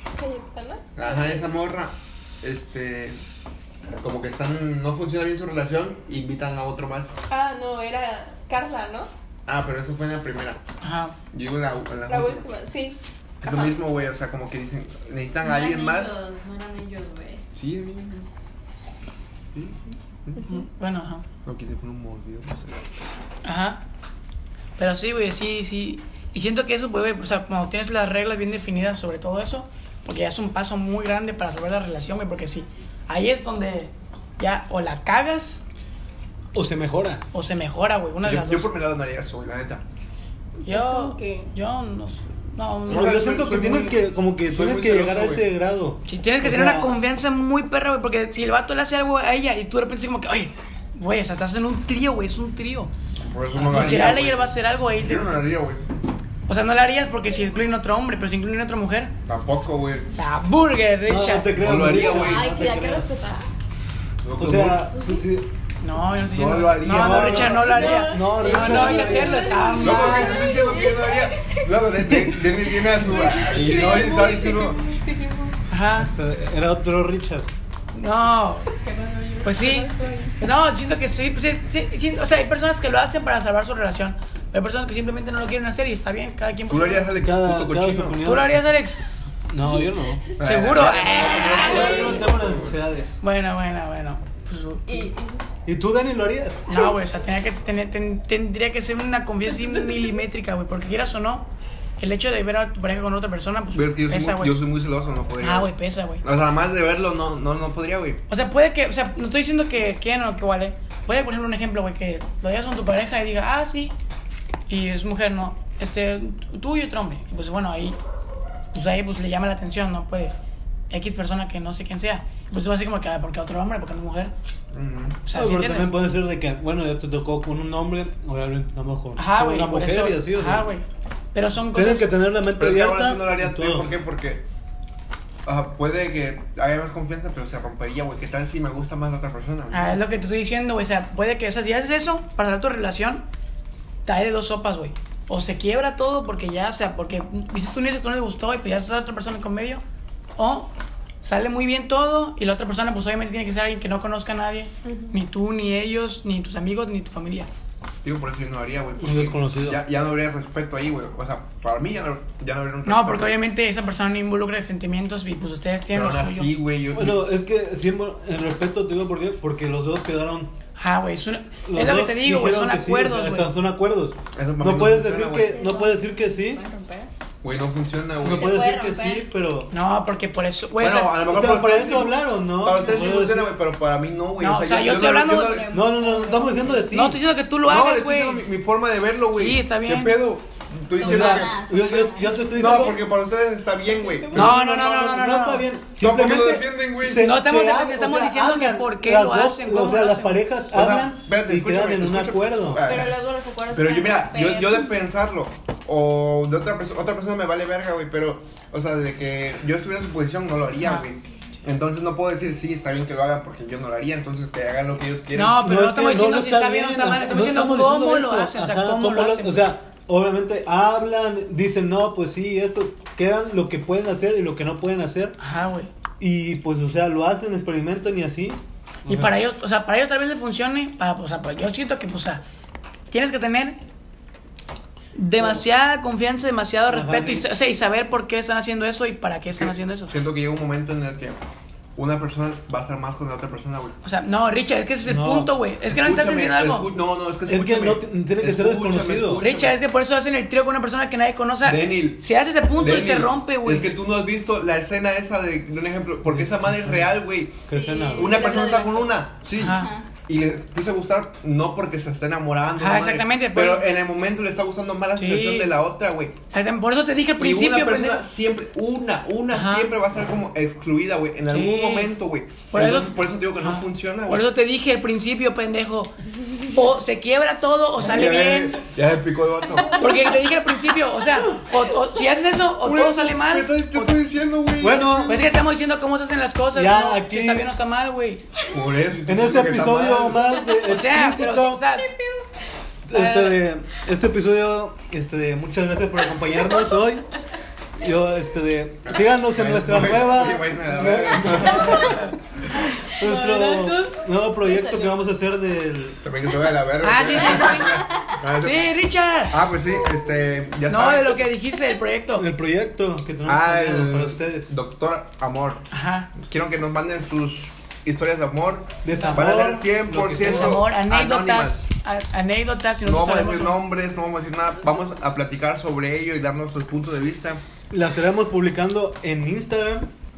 Cayetana. Ajá, esa morra, este, como que están, no funciona bien su relación, invitan a otro más. Ah, no, era Carla, ¿no? Ah, pero eso fue en la primera. Ajá. Yo digo en la, en la La última. última, sí. Es lo Ajá. mismo, güey, o sea, como que dicen, necesitan No a eran alguien más. ellos, No eran ellos, güey. Sí, a mí. Sí, sí. Ujú. Bueno, ajá. No quité con un mordido. Ajá. Pero sí, güey, sí, sí. Y siento que eso, güey, o sea, cuando tienes las reglas bien definidas sobre todo eso, porque ya es un paso muy grande para salvar la relación, güey, porque sí, ahí es donde ya o la cagas O se mejora. o se mejora, güey, una de Yo, las yo dos. por mi lado no haría eso, güey, la neta. Yo, Es como que- yo no, sé. no, no. No, yo soy- siento que soy tienes muy- que, como que soy tienes muy que llegar a celoso, ese güey. grado. Sí, tienes que O tener sea, una confianza muy perra, güey, porque si el vato le hace algo a ella y tú de repente así como que, oye, güey, o sea, estás en un trío, güey, es un trío. Por Ah, eso no lo haría. Literal, güey. ella va a hacer algo ahí. Yo no lo haría, güey. O sea, no lo harías porque si incluyen otro hombre, pero si incluyen otra mujer, Tampoco, güey. la burger, No, Richard. no te creo. No lo haría, Richard. güey. Ay, No te que hay que creo. respetar. O sea, ¿Tú pues, sí. No, yo no estoy diciendo No lo eso. haría. No, no, No, Richard, no, no lo haría. no, no, No, no hay Richard, no que lo haría. hacerlo, está Loco, que te mal. estoy diciendo que yo no haría. Loco, de- de- Denis viene a su. Y no, y está diciendo. Ajá. Era otro Richard. No. Pues sí. No, siento que sí, pues, sí, sí, sí, O sea, hay personas que lo hacen para salvar su relación. Hay personas que simplemente no lo quieren hacer y está bien, cada quien. Tú lo harías, Alex, Cada, puto cada su cochino. opinión. ¿Tú lo harías, Alex? No, yo no. Eh, Seguro. Eh, Ah, Yo no tengo las necesidades. Bueno, bueno, bueno. Pues, Y, y- ¿Y tú, Dani, lo harías? no, güey, o sea, tenía que, tener- ten- tendría que ser una confianza así milimétrica, güey, porque quieras o no, el hecho de ver a tu pareja con otra persona, pues Pero es que yo soy, pesa, muy, yo güey. soy muy celoso, no podría. Ah, güey, pesa, güey. O sea, además de verlo, no, no, no podría, güey. O sea, puede que, o sea, no estoy diciendo que quieran o que vale. Puede, por ejemplo, un ejemplo, güey, que lo digas con tu pareja y diga, ah, sí, y es mujer, no, este, tú y otro hombre. Y pues bueno, ahí, pues ahí, pues le llama la atención, ¿no? Puede, X persona que no sé quién sea. Pues tú vas así como que, ah, ¿por qué otro hombre? ¿Por qué no mujer? O Mm. sea, ¿sí No, pero entiendes? también puede ser de que, bueno, ya te tocó con un hombre, obviamente, a lo mejor. Ajá, con güey. una por mujer eso- y así, o sea. Ajá, güey. Pero son cosas. Tienes que tener la mente Pero es que abierta. ahora sí no lo haría, en te todo. digo ¿por qué? Porque. ajá, puede que haya más confianza, pero se rompería, güey. ¿Qué tal si me gusta más la otra persona? güey? Ah, es lo que te estoy diciendo, güey. O sea, puede que, o sea, si haces eso para salvar tu relación, te hay de dos sopas, güey. O se quiebra todo porque ya, o sea, porque hiciste un niño que no le gustó y pues ya está otra persona con medio. O sale muy bien todo y la otra persona, pues obviamente tiene que ser alguien que no conozca a nadie. Ni tú, ni ellos, ni tus amigos, ni tu familia. Digo, por eso yo no lo haría, güey. Un desconocido. Ya, ya no habría respeto ahí, güey. O sea, para mí ya no, ya no habría un respeto. No, porque obviamente esa persona no involucra sentimientos y pues ustedes tienen Pero los ahora sí, güey. yo- Bueno, es que siempre, el respeto, te digo, ¿por qué? Porque los dos quedaron. Ah, güey, es, una- los es lo que dos te digo, güey, dijeron son que sí, o sea, acuerdos, güey. son- son acuerdos. Eso para mí No no puedes decir funciona, que, güey. no puedes decir que sí, Pueden romper. Güey, no funciona, eh, no güey. puede puedes decir que romper. sí, pero. No, porque por eso, güey, o Bueno, sea, a lo O mejor sea, para ustedes eso sí- hablaron, ¿no? Para ustedes sí Puedo funciona, decir- güey, pero para mí no, güey. No, o sea, yo estoy no- hablando no- de- pero- No, no, no, no estamos diciendo de ti. no estoy diciendo que tú lo No, le hagas, estoy güey. diciendo mi, mi forma de verlo, güey. Sí, está bien. ¿Qué pedo? Estoy No, diciendo nada. que... Yo, yo, yo te estoy diciendo. No, porque para ustedes está bien, güey. Pero- No, no, no, no, no, no, no. está bien. Tampoco Simplemente lo defienden, güey. No estamos se ha- defendiendo, estamos diciendo que hablan. por qué Las lo dos- hacen, cómo O sea, lo las hacen. parejas O sea, hablan espérate, y quedan escúchame, en un escúchame. acuerdo. Ah, Pero luego los acuerdos. Pero pueden yo, mira, yo, romper. yo de pensarlo, o de otra persona, otra persona me vale verga, güey, pero, o sea, de que yo estuviera en su posición no lo haría, Ah. güey. Entonces no puedo decir, sí, está bien que lo hagan porque yo no lo haría, entonces que hagan lo que ellos quieran. No, pues, pero no, es que estamos diciendo si está bien o está mal, no estamos diciendo diciendo cómo lo eso. hacen, o sea, Ajá, cómo lo lo- hacen. O sea, obviamente hablan, dicen, no, pues sí, esto, quedan lo que pueden hacer y lo que no pueden hacer. Ajá, güey. Y pues, o sea, lo hacen, experimentan y así. Y para ellos, o sea, para ellos tal vez les funcione, para, o sea, para- yo siento que, pues, o sea, tienes que tener demasiada confianza, demasiado Ajá. respeto y, sa- o sea, y saber por qué están haciendo eso y para qué están haciendo eso. Siento que llega un momento en el que una persona va a estar más con la otra persona, güey. O sea, no, Richard, es que ese es el No. punto, güey. Es que no estás Escúchame, entendiendo algo. escu- No, no, es que Es que escúchame. no t- tiene que ser Escúchame, desconocido. escúchame. Richard, es que por eso hacen el trío con una persona que nadie conoce. Denil. se hace ese punto y se Lenin, rompe, güey. Es que tú no has visto la escena esa de, de un ejemplo, porque esa madre es real, güey. Que Sí. suena, güey. Una Sí, persona la de- está con una, sí. Ajá. Y le empieza a gustar no porque se está enamorando. Ajá, la madre, exactamente, Pero pues. en el momento le está gustando más la Sí. situación de la otra, güey. Exactamente, Por eso te dije al Y una principio, persona pendejo. siempre, una, una Ajá. siempre va a estar como excluida, güey, en Sí. algún momento, güey. Por Entonces, eso- por eso te digo que no Ajá. funciona, Por güey. eso te dije al principio, pendejo. O se quiebra todo o sale Ya- bien. Ya se picó el vato. Porque te dije al principio, o sea, o, o si haces eso, o Güey, todo sale ¿Qué mal. estás- te estoy diciendo, güey? Bueno, Pues es que estamos diciendo cómo se hacen las cosas, Ya, ¿no? aquí- si está bien o está mal, güey. Por eso. y tú en dices este que está episodio mal. más de O sea, explícito, pero, o sea, este, de- este episodio, este, de- muchas gracias por acompañarnos hoy. Yo, este, de, síganos en Bueno, nuestra muy- nueva, muy buena, la nue- verdad. nuestro Baratos. nuevo Te proyecto salió. que vamos a hacer del, También que se vaya a la verga. ah, sí, sí, Ah, sí. sí. Sí, Richard. Ah, pues sí, este, ya No, saben. de lo que dijiste del proyecto. del proyecto que tenemos Ah, planeado el para ustedes. doctor Amor. Ajá. Quiero que nos manden sus historias de amor. Desamor, Van a ser lo que sea. 100% Amor, anónimas. anécdotas, a- anécdotas, si nosotros No vamos a sabemos. decir nombres, no vamos a decir nada. Vamos a platicar sobre ello y dar nuestros puntos de vista. Las estaremos publicando en Instagram.